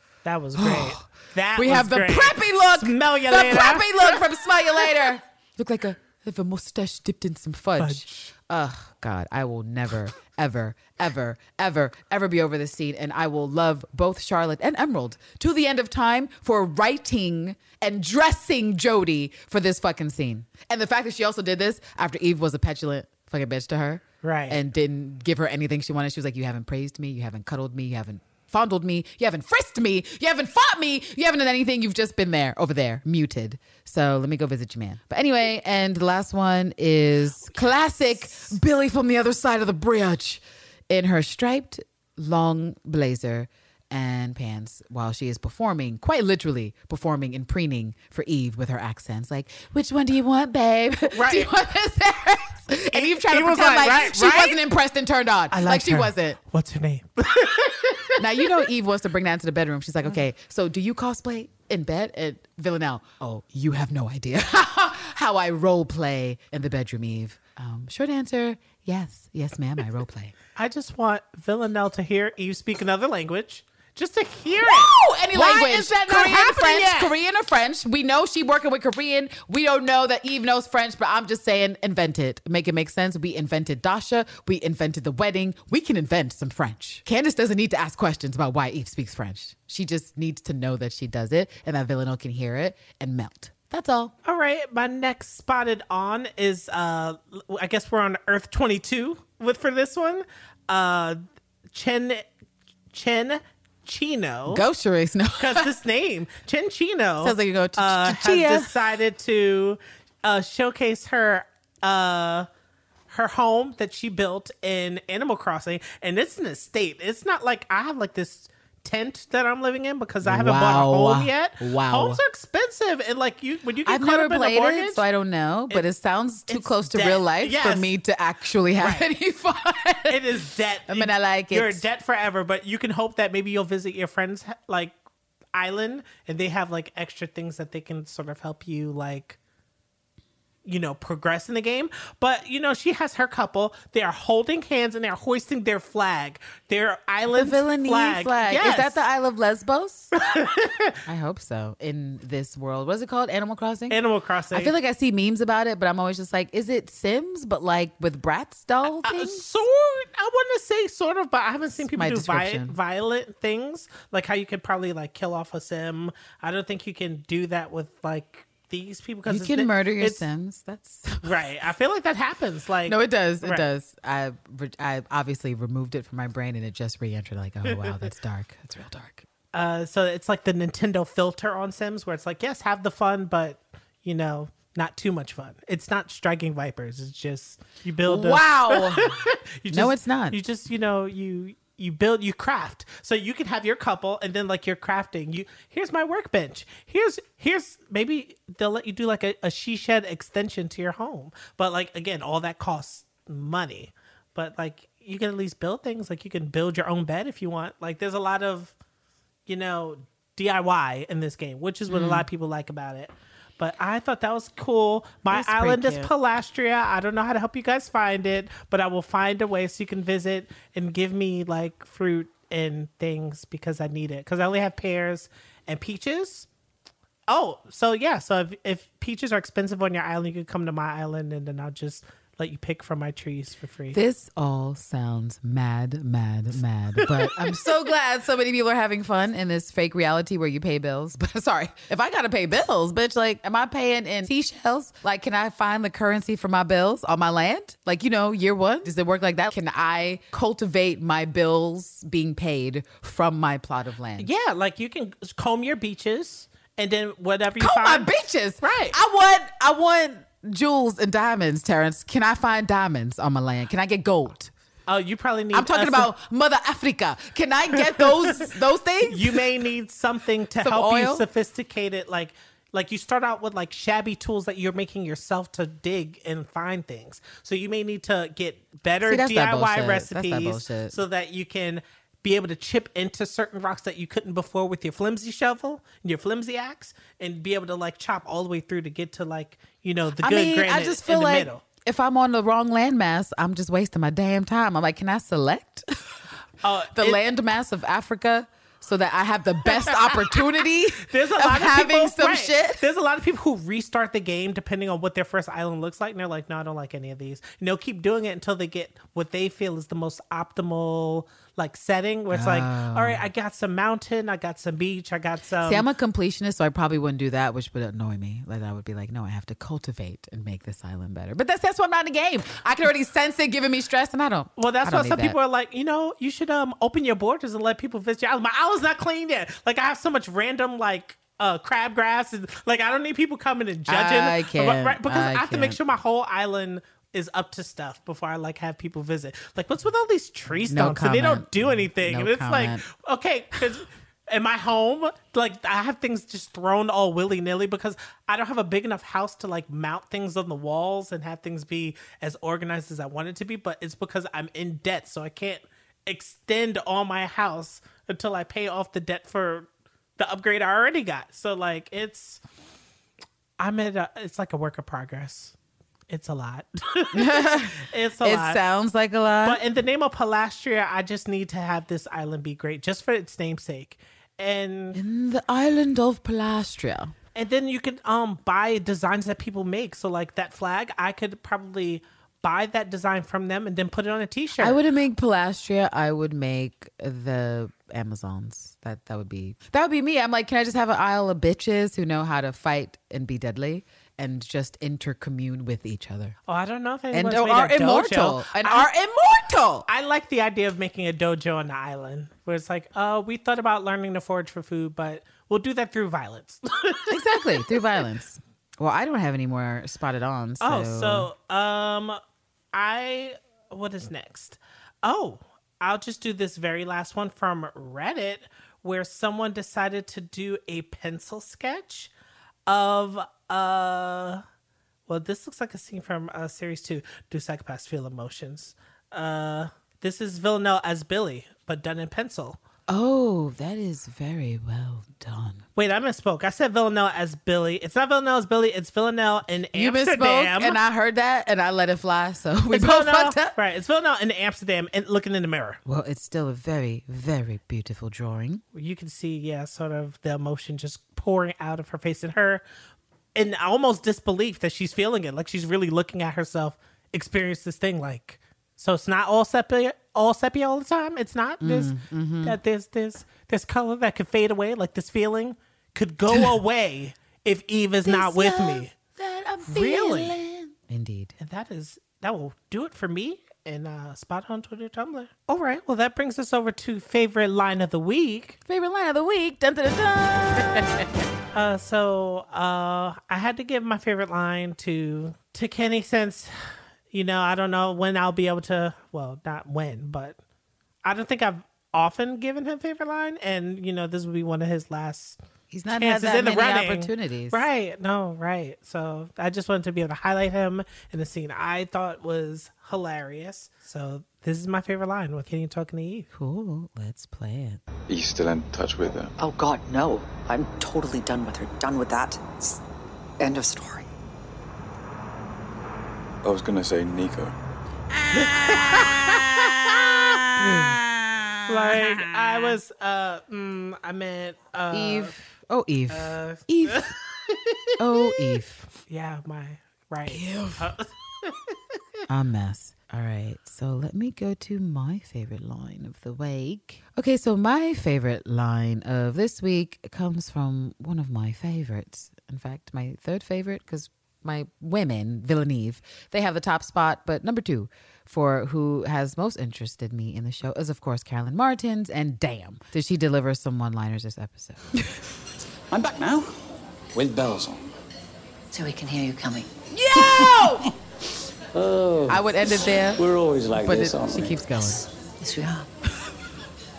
that was great. Oh. that we have the great. preppy look. Smell you the later. preppy look from Smell You Later. Look like a have a mustache dipped in some fudge. Fudge. Ugh, God, I will never, ever, ever, ever, ever be over this scene. And I will love both Charlotte and Emerald to the end of time for writing and dressing Jodie for this fucking scene. And the fact that she also did this after Eve was a petulant fucking bitch to her. Right. And didn't give her anything she wanted. She was like, You haven't praised me, you haven't cuddled me, you haven't fondled me, you haven't frisked me, you haven't fought me, you haven't done anything. You've just been there, over there, muted. So let me go visit your man. But anyway, and the last one is oh, classic Billy from the other side of the bridge in her striped long blazer and pants while she is performing, quite literally performing and preening for Eve with her accents. Like, which one do you want, babe? do you Right. want this? and Eve trying to pretend like, like, right, she right? wasn't impressed and turned on. I like she her. wasn't. What's her name? Now you know Eve wants to bring that into the bedroom. She's like, okay, so do you cosplay in bed? And Villanelle, oh, you have no idea how I role play in the bedroom, Eve. Um, short answer, yes, yes, ma'am, I role play. I just want Villanelle to hear Eve speak another language. Just to hear Woo! it. Any Why language. is that not Korean, French, yet? Korean or French. We know she working with Korean. We don't know that Eve knows French, but I'm just saying invent it. Make it make sense. We invented Dasha. We invented the wedding. We can invent some French. Candace doesn't need to ask questions about why Eve speaks French. She just needs to know that she does it and that Villanelle can hear it and melt. That's all. All right, my next spotted on is uh I guess we're on Earth 22 with for this one. Uh Chen Chen Chino. Go, Charisse. No. because this name Chen Chino Sounds like you go, "Ch- uh, has decided to uh, showcase her uh, her home that she built in Animal Crossing, and it's an estate. It's not like I have like this tent that I'm living in because I haven't bought a home yet. Wow. homes are expensive, and like you when you get I've caught never up in a played mortgage, it, so I don't know. But it, sounds too close to debt. real life for me to actually have Right. any fun. it is debt. I mean, I like it. You're it. in debt forever, but you can hope that maybe you'll visit your friend's like island, and they have like extra things that they can sort of help you like. You know, progress in the game, but you know she has her couple. They are holding hands and they are hoisting their flag, their The island Villanelle flag. flag. Yes. Is that the Isle of Lesbos? I hope so. In this world, what's it called? Animal Crossing. Animal Crossing? I feel like I see memes about it, but I'm always just like, is it Sims, but like with Bratz doll Uh, things? sort. I want to say sort of, but I haven't seen people my do vi- violent things like how you could probably like kill off a sim. I don't think you can do that with like these people because you can murder your Sims. That's Right. I feel like that happens. Like no, it does. It Right. does. I I obviously removed it from my brain, and it just re-entered. Like, oh wow, that's dark. That's real dark. Uh, so it's like the Nintendo filter on Sims, where it's like, yes, have the fun, but you know, not too much fun. It's not striking vipers. It's just you build. A, Wow. you No, it's not. You just you know you you build you craft. So you can have your couple, and then like you're crafting. You here's my workbench. Here's here's maybe they'll let you do like a, a she shed extension to your home. But like again, all that costs money. But like you can at least build things. Like you can build your own bed if you want. Like there's a lot of you know, DIY in this game, which is what a lot of mm. people like about it. But I thought that was cool. My That's island is. Palastria. I don't know how to help you guys find it, but I will find a way so you can visit and give me like fruit and things because I need it. Because I only have pears and peaches. Oh, so yeah. So if, if peaches are expensive on your island, you can come to my island and then I'll just let you pick from my trees for free. This all sounds mad, mad, mad. But I'm so glad so many people are having fun in this fake reality where you pay bills. But sorry, if I gotta pay bills, bitch, like, am I paying in seashells? Like, can I find the currency for my bills on my land? Like, you know, year one, does it work like that? Can I cultivate my bills being paid from my plot of land? yeah, like you can comb your beaches and then whatever you Comb my beaches. Right. I want, I want jewels and diamonds, Terrence. Can I find diamonds on my land? Can I get gold? Oh, you probably need. I'm talking about Mother Africa. Can I get those those things? You may need something to Some help you oil? sophisticate it, like. Like you start out with like shabby tools that you're making yourself to dig and find things. So you may need to get better See, DIY. That's that recipes so that you can be able to chip into certain rocks that you couldn't before with your flimsy shovel and your flimsy axe and be able to like chop all the way through to get to like, you know, the I good mean, granite I just in feel the like middle. if I'm on the wrong landmass, I'm just wasting my damn time. I'm like, can I select Uh, the landmass of Africa so that I have the best opportunity There's a lot of having people, some right. shit? There's a lot of people who restart the game depending on what their first island looks like, and they're like, "No, I don't like any of these." And they'll keep doing it until they get what they feel is the most optimal like setting where it's like, all right, I got some mountain, I got some beach, I got some. See, I'm a completionist, so I probably wouldn't do that, which would annoy me. Like I would be like, no, I have to cultivate and make this island better. But that's that's what I'm not in the game. I can already sense it giving me stress, and I don't. well, that's don't why some that. people are like, you know, you should um open your borders and let people visit your island. My island's not clean yet. Like I have so much random like uh crabgrass and like I don't need people coming and judging. I can't. Right, because I, I have to make can't. sure my whole island is up to stuff before I like have people visit. Like what's with all these tree No stumps and they don't do anything? No and it's comment. like okay, because. In my home, like I have things just thrown all willy nilly because I don't have a big enough house to like mount things on the walls and have things be as organized as I want it to be. But it's because I'm in debt, so I can't extend all my house until I pay off the debt for the upgrade I already got. So like it's I'm at a, it's like a work of progress. It's a lot. it's a It lot. It sounds like a lot. But in the name of Palastria, I just need to have this island be great, just for its namesake. And in the island of Palastria. and then you could um buy designs that people make. So like that flag, I could probably buy that design from them and then put it on a T-shirt. I wouldn't make Palastria. I would make the Amazons. That that would be that would be me. I'm like, can I just have an aisle of bitches who know how to fight and be deadly and just intercommune with each other Oh, I don't know if and anyone's are made a dojo. immortal and I- are immortal. I like the idea of making a dojo on the island where it's like, oh, we thought about learning to forage for food, but we'll do that through violence. exactly through violence. Well, I don't have any more spotted on. So. oh, so um, I what is next? Oh, I'll just do this very last one from Reddit where someone decided to do a pencil sketch of uh well this looks like a scene from uh series 2 do psychopaths feel emotions uh this is villanelle as billy but done in pencil oh, that is very well done. wait i misspoke i said villanelle as billy it's not villanelle as billy it's villanelle in Amsterdam. You amsterdam misspoke, and I heard that, and I let it fly. So we it's both fucked up. right it's villanelle in amsterdam and looking in the mirror Well, it's still a very, very beautiful drawing. you can see yeah sort of the emotion just pouring out of her face and her and almost disbelief that she's feeling it. Like she's really looking at herself experience this thing like so it's not all sepia all sepia all the time. It's not. There's that there's this there's color that could fade away. Like this feeling could go away if eve is not with me. That I'm Really? Indeed. and that is that will do it for me and uh spot on twitter tumblr. All right. Well that brings us over to favorite line of the week. Favorite line of the week. Dun, dun, dun, dun. Uh, so uh, I had to give my favorite line to to Kenny since you know I don't know when I'll be able to. Well, not when, but I don't think I've often given him favorite line, and you know this will be one of his last He's not had that in the many running. opportunities. Right? No, right. So I just wanted to be able to highlight him in the scene I thought was hilarious. So this is my favorite line with Kenny talking to Eve. Cool. Let's play it. Are you still in touch with her? Oh, God, no. I'm totally done with her. Done with that. It's end of story. I was gonna say Nico. Like I was, uh, mm, I meant uh, Eve. Oh, Eve. Uh, Eve. oh, Eve. Yeah, my right. Eve. Uh, a mess. All right, so let me go to my favorite line of the week. Okay, so my favorite line of this week comes from one of my favorites. In fact, my third favorite, because my women, Villaneve, they have the top spot, but number two for who has most interested me in the show is, of course, Carolyn Martens. And damn, did she deliver some one liners this episode? I'm back now, with bells on. So we can hear you coming. Yo! I would end it there, We're always like but this, it, aren't she we? keeps going. Yes, we are.